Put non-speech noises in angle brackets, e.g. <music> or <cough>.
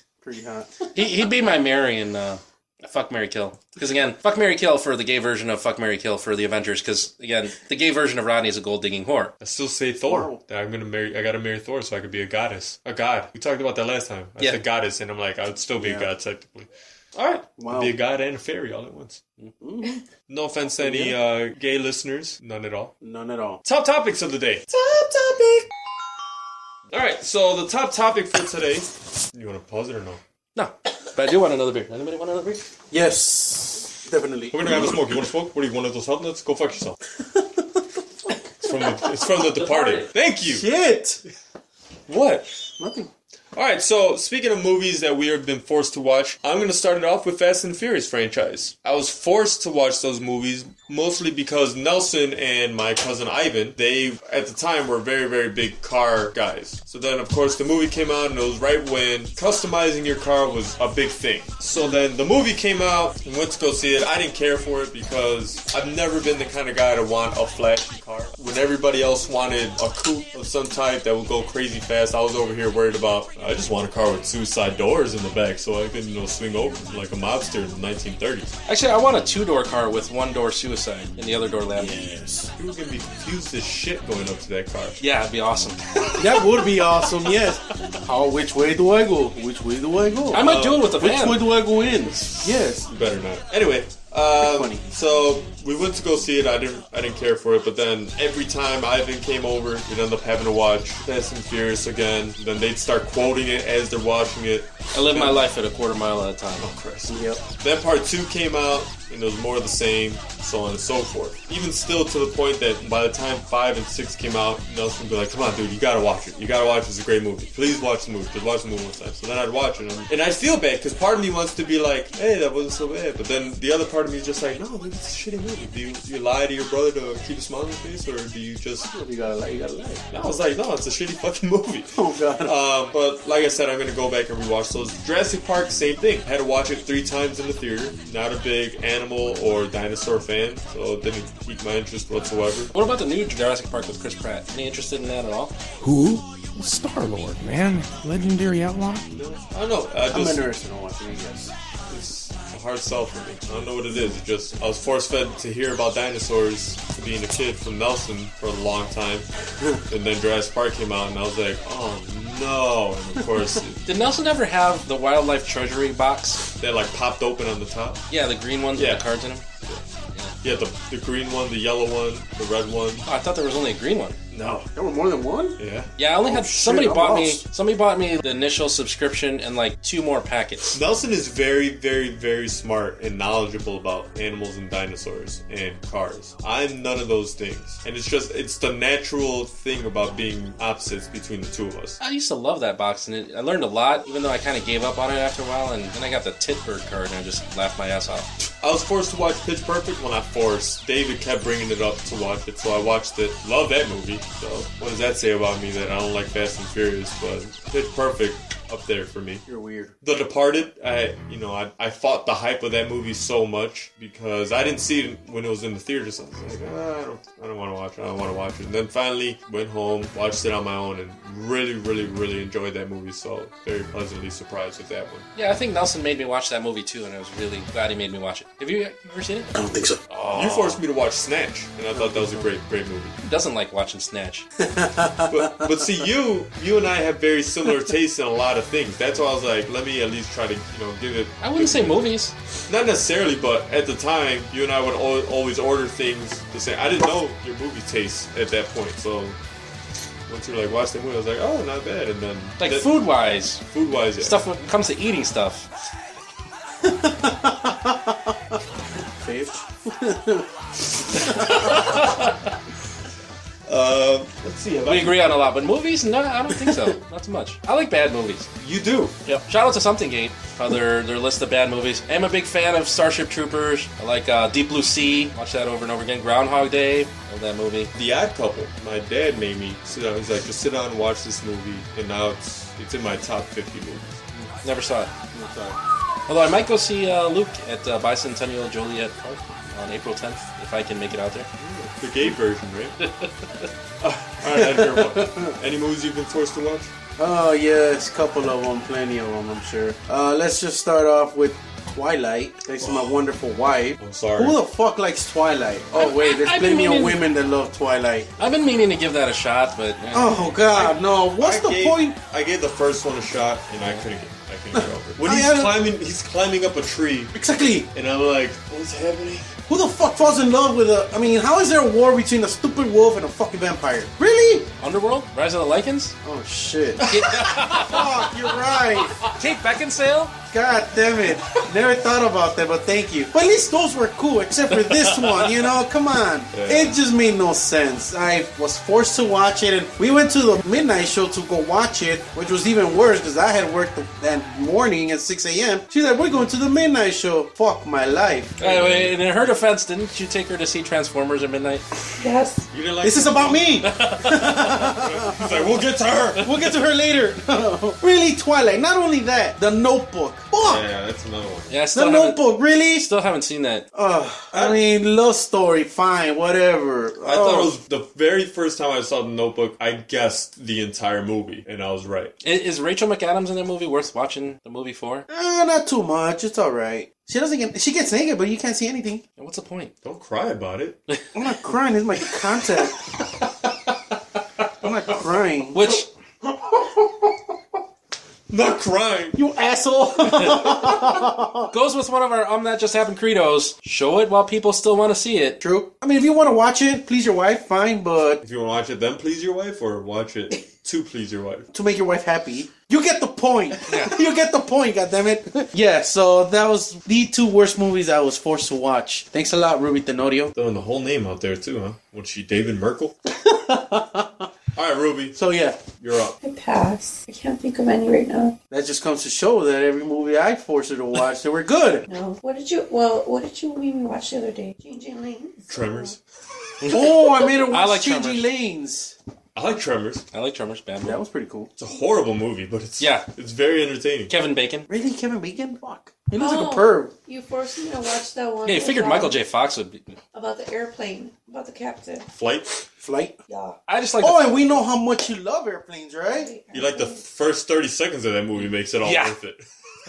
Pretty <laughs> hot. He, he'd be my Mary in uh, Fuck Mary Kill. Because again, Fuck Mary Kill for the gay version of Fuck Mary Kill for the Avengers. Because again, the gay version of Rodney is a gold digging whore. I still say Thor. Wow. That I'm gonna marry, I gotta marry Thor so I could be a goddess. A god. We talked about that last time. I Yeah. said goddess, and I'm like, I would still be Yeah. a god, technically. Alright. Wow. Mm-hmm. Be a god and a fairy all at once. No offense to any uh, gay listeners. None at all. None at all. Top topics of the day. Top topic. All right, so the top topic for today. You want to pause it or no? No, but I do want another beer. Anybody want another beer? Yes. Definitely. We're gonna have a smoke. You want to smoke? What are you one of those hot nuts? Go fuck <laughs> yourself. it's from the, it's from the Departed. Thank you. Shit. What? Nothing. All right, so speaking of movies that we have been forced to watch, I'm going to start it off with Fast and Furious franchise. I was forced to watch those movies mostly because Nelson and my cousin Ivan, they at the time were very very big car guys. So then of course the movie came out and it was right when customizing your car was a big thing. So then the movie came out, and went to go see it. I didn't care for it because I've never been the kind of guy to want a flashy car. When everybody else wanted a coupe of some type that would go crazy fast, I was over here worried about. I just want a car with suicide doors in the back so I can you know swing over like a mobster in the 1930s. Actually, I want a two door car with one door suicide and the other door lamp. Yeah, People can be confused as shit going up to that car. it'd be awesome. That would be awesome. Yes. How? Which way do I go? Which way do I go? I might do it with a Which van. way do I go in? Yes. You better not. Anyway, um, Funny. so we went to go see it. I didn't, I didn't care for it. But then every time Ivan came over, we'd end up having to watch Fast and Furious again. Then they'd start quoting it as they're watching it. I live my life at a quarter mile at a time. Christ. Yep. Then part two came out, and it was more of the same, so on and so forth. Even still, to the point that by the time five and six came out, Nelson would be like, "Come on, dude, you gotta watch it. You gotta watch. it. It's a great movie. Please watch the movie. Just watch the movie one time." So then I'd watch it, and, and I feel bad because part of me wants to be like, "Hey, that wasn't so bad," but then the other part of me is just like, "No, dude, it's a shitty movie. Do you, do you lie to your brother to keep a smile on your face, or do you just?" You gotta like. You gotta like. And I was like, "No, it's a shitty fucking movie." Oh God. Uh, but like I said, I'm gonna go back and rewatch those. Jurassic Park, same thing. Had to watch it three times in the theater. Not a big animal or dinosaur fan, so it didn't pique my interest whatsoever. What about the new Jurassic Park with Chris Pratt? Any interested in that at all? Who? Star Lord, man. Legendary outlaw? I don't know. I I'm just, interested in watching it. Yes. it's a hard sell for me. I don't know what it is. It just I was force fed to hear about dinosaurs being a kid from Nelson for a <laughs> long time, and then Jurassic Park came out, and I was like, oh no! And of <laughs> course, it- Did Nelson ever have the wildlife treasury box? they like popped open on the top. Yeah, the green ones Yeah. with the cards in them. Yeah, the, the green one, the yellow one, the red one. Oh, I thought there was only a green one. No. There were more than one? Yeah. Yeah, I only had shit, somebody Oh, I'm bought me lost. somebody bought me the initial subscription and like two more packets. Nelson is very, very, very smart and knowledgeable about animals and dinosaurs and cars. I'm none of those things. And it's just, it's the natural thing about being opposites between the two of us. I used to love that box, and it, I learned a lot, even though I kind of gave up on it after a while. And then I got the Titbird card, and I just laughed my ass off. I was forced to watch Pitch Perfect. Well, not forced. David kept bringing it up to watch it, so I watched it. Love that movie. So, what does that say about me that I don't like Fast and Furious? But Pitch Perfect up there for me. You're weird. The Departed, I you know I, I fought the hype of that movie so much because I didn't see it when it was in the theater. So I was like, "Ah, I don't I don't want to watch it. I don't want to watch it. And then finally went home, watched it on my own, and really really really enjoyed that movie. So very pleasantly surprised with that one. Yeah, I think Nelson made me watch that movie too, and I was really glad he made me watch it. Have you ever seen it? I don't think so. You forced me to watch Snatch, and I thought that was a great great movie. Who doesn't like watching <laughs> Snatch? but, but see, you you and I have very similar tastes in a lot of things. That's why I was like, let me at least try to you know give it. I wouldn't say movies. Not necessarily, but at the time, you and I would al- always order things the same. I didn't know your movie taste at that point, so. Once you were like watch the movie, I was like, oh, not bad. And then Like food wise, food wise, yeah. stuff when it comes to eating stuff. <laughs> Bitch. Uh, let's see. We Like, agree on a lot, but movies? No, I don't think <laughs> so. Not so much. I like bad movies. you do. Yep. Shout out to Something Gate for their, their list of bad movies. I'm a big fan of Starship Troopers. I like uh, Deep Blue Sea. Watch that over and over again. Groundhog Day. Love that movie. The Odd Couple. My dad made me sit down. He's like, just sit down and watch this movie, and now it's it's in my top 50 movies. Never saw it. Although I might go see uh, Luke at uh, Bicentennial Joliet Park on April 10th if I can make it out there. The gay version, <laughs> right? All right, Edgar, any movies you've been forced to watch? Oh, yes, couple of them, plenty of them, I'm sure. Uh, let's just start off with Twilight, thanks to my wonderful wife. I'm sorry. Who the fuck likes Twilight? Oh, wait, there's I've been plenty of meaning- women that love Twilight. I've been meaning to give that a shot, but eh, Oh, God, no. What's I the gave- point? I gave the first one a shot, and I couldn't get, I couldn't get over it. When I he's had a- climbing, he's climbing up a tree, Exactly. and I'm like, what's happening? Who the fuck falls in love with a. I mean, how is there a war between a stupid wolf and a fucking vampire? Really? Underworld? Rise of the Lycans? Oh, <laughs> shit. fuck, you're right. Kate Beckinsale? God damn it. Never thought about that, but thank you. But at least those were cool, except for <laughs> this one, you know? Come on. It just made no sense. I was forced to watch it, and we went to the midnight show to go watch it, which was even worse because I had worked that morning at 6 a.m. She's like, We're going to the midnight show. Fuck my life. Anyway, and in her defense, didn't you take her to see Transformers at midnight? Yes. You didn't like This is about me. He's like, we'll get <laughs> to her. We'll get to her later. really, Twilight. Not only that, the notebook. Fuck. Yeah, that's another one. Yeah, I The still, haven't, notebook, really? still haven't seen that. Ugh, I mean, love story, fine, whatever. Oh, I thought it was the very first time I saw the Notebook. I guessed the entire movie, and I was right. I- Is Rachel McAdams in that movie worth watching the movie for? Eh, not too much. It's all right. She doesn't get. She gets naked, but you can't see anything. And What's the point? Don't cry about it. I'm not crying. It's my contact. I'm not crying. Which <laughs> Not crying. You asshole. <laughs> goes with one of our um that just happened credos. Show it while people still want to see it. True. I mean, if you want to watch it, please your wife, fine. But If you want to watch it, then please your wife, or watch it <laughs> to please your wife. to make your wife happy, you get the point. <laughs> you get the point. God damn it. <laughs> yeah. So that was the two worst movies I was forced to watch. Thanks a lot, Ruby Tenorio. Throwing the whole name out there too, huh? What's she, <laughs> David Merkel? All right, Ruby, So yeah, you're up. I pass. I can't think of any right now. that just comes to show that every movie I forced her to watch, they were <laughs> good. No. What did you? Well, what did you mean we watched the other day? Changing lanes. Tremors. Oh, I made her watch like Changing Tremors. Lanes. I like Tremors. I like Tremors, bad That movie. was pretty cool. It's a horrible movie, but it's Yeah. it's very entertaining. Kevin Bacon. Really, Kevin Bacon? Fuck. He looks like Oh, a perv. You forced me to watch that one. Yeah, you figured about- Michael J. Fox would. be... about the airplane, about the captain. Flight. Flight. Yeah. I just like. Oh, the- and we know how much you love airplanes, right? You like the first thirty seconds of that movie makes it all Yeah. worth it.